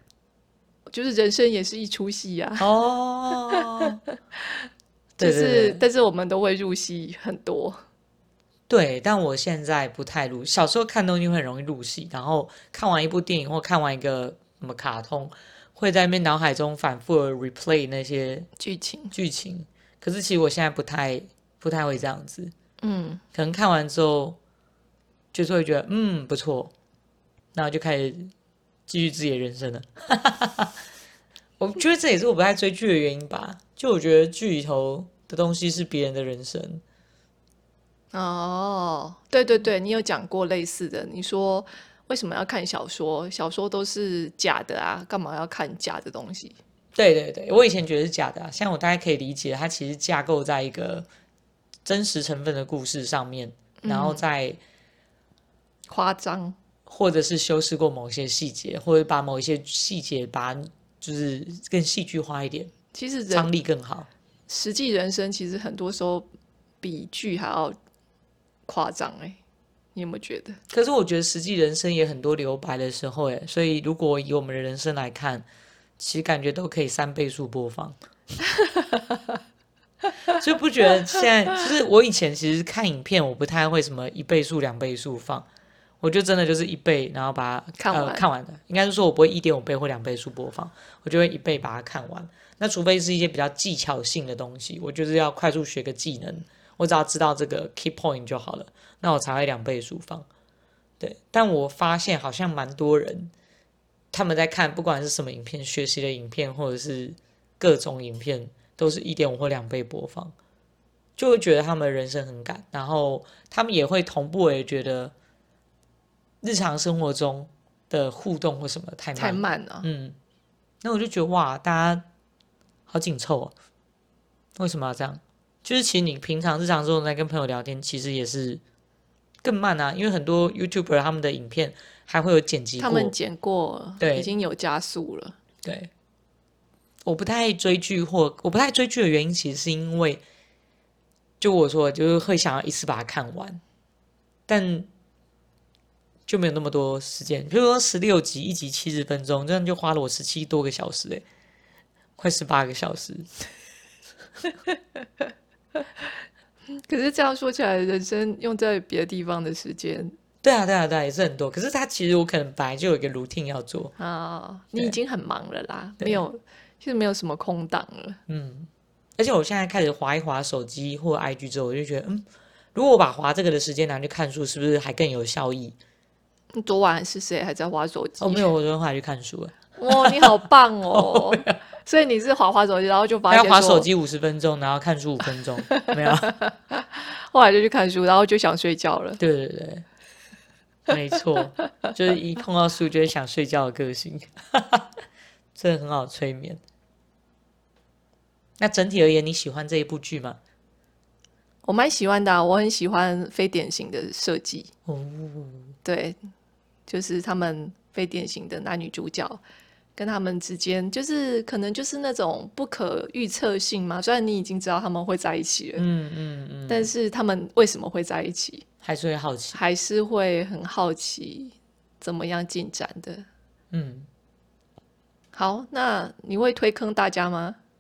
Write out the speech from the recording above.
就是人生也是一出戏呀、啊， 哦，就对是对对对但是我们都会入戏很多，对，但我现在不太入。小时候看东西会很容易入戏，然后看完一部电影或看完一个什么卡通，会在那边脑海中反复的 replay 那些剧情，剧情。可是其实我现在不太不太会这样子，嗯，可能看完之后，就是会觉得嗯不错，然后就开始继续自己的人生了。 我觉得这也是我不太追剧的原因吧，就我觉得剧里头的东西是别人的人生，哦，对对对，你有讲过类似的，你说为什么要看小说？小说都是假的啊，干嘛要看假的东西？对对对，我以前觉得是假的、啊，现在我大概可以理解，它其实架构在一个真实成分的故事上面，然后再夸张，或者是修饰过某些细节，或者把某一些细节把它就是更戏剧化一点，其实人张力更好。实际人生其实很多时候比剧还要夸张哎、你有没有觉得？可是我觉得实际人生也很多留白的时候，哎，所以如果以我们的人生来看，其实感觉都可以三倍速播放， 就不觉得现在就是我以前其实看影片，我不太会什么一倍速、两倍速放，我就真的就是一倍，然后把它看呃、完看完的，应该是说我不会一点五倍或两倍速播放，我就会一倍把它看完。那除非是一些比较技巧性的东西，我就是要快速学个技能，我只要知道这个 key point 就好了，那我才会两倍速放。对，但我发现好像蛮多人他们在看，不管是什么影片，学习的影片或者是各种影片，都是一点五或两倍播放，就会觉得他们人生很赶，然后他们也会同步也觉得日常生活中的互动或什么太慢太了慢啊了、嗯，那我就觉得哇，大家好紧凑哦，为什么要这样？就是其实你平常日常中在跟朋友聊天，其实也是更慢啊，因为很多 YouTuber 他们的影片还会有剪辑他过，们剪过了，对已经有加速了。对，我不太追剧或我不太追剧的原因，其实是因为，就我说的，就是会想要一次把它看完，但就没有那么多时间。比如说十六集，一集七十分钟，这样就花了我十七多个小时、欸，快十八个小时。可是这样说起来，人生用在别的地方的时间对啊，对啊，对啊，也是很多。可是它其实我可能本来就有一个 routine 要做，啊，你对已经很忙了啦，对没有，其实没有什么空档了。嗯，而且我现在开始划一划手机或 IG 之后，我就觉得，嗯，如果我把划这个的时间拿去看书，是不是还更有效益？你昨晚是谁还在划手机？哦，没有，我昨天还去看书了，哇，你好棒 哦！所以你是滑滑手机，然后就发还现要说划手，机五十分钟，然后看书五分钟，没有？ 后来就去看书，然后就想睡觉了。对对对，没错，就是一碰到书就会想睡觉的个性， 真的很好催眠。那整体而言，你喜欢这一部剧吗？我蛮喜欢的啊、我很喜欢非典型的设计，哦，对，就是他们非典型的男女主角跟他们之间，就是可能就是那种不可预测性嘛。虽然你已经知道他们会在一起了，嗯嗯嗯，但是他们为什么会在一起，还是会好奇，还是会很好奇怎么样进展的。嗯。好，那你会推坑大家吗？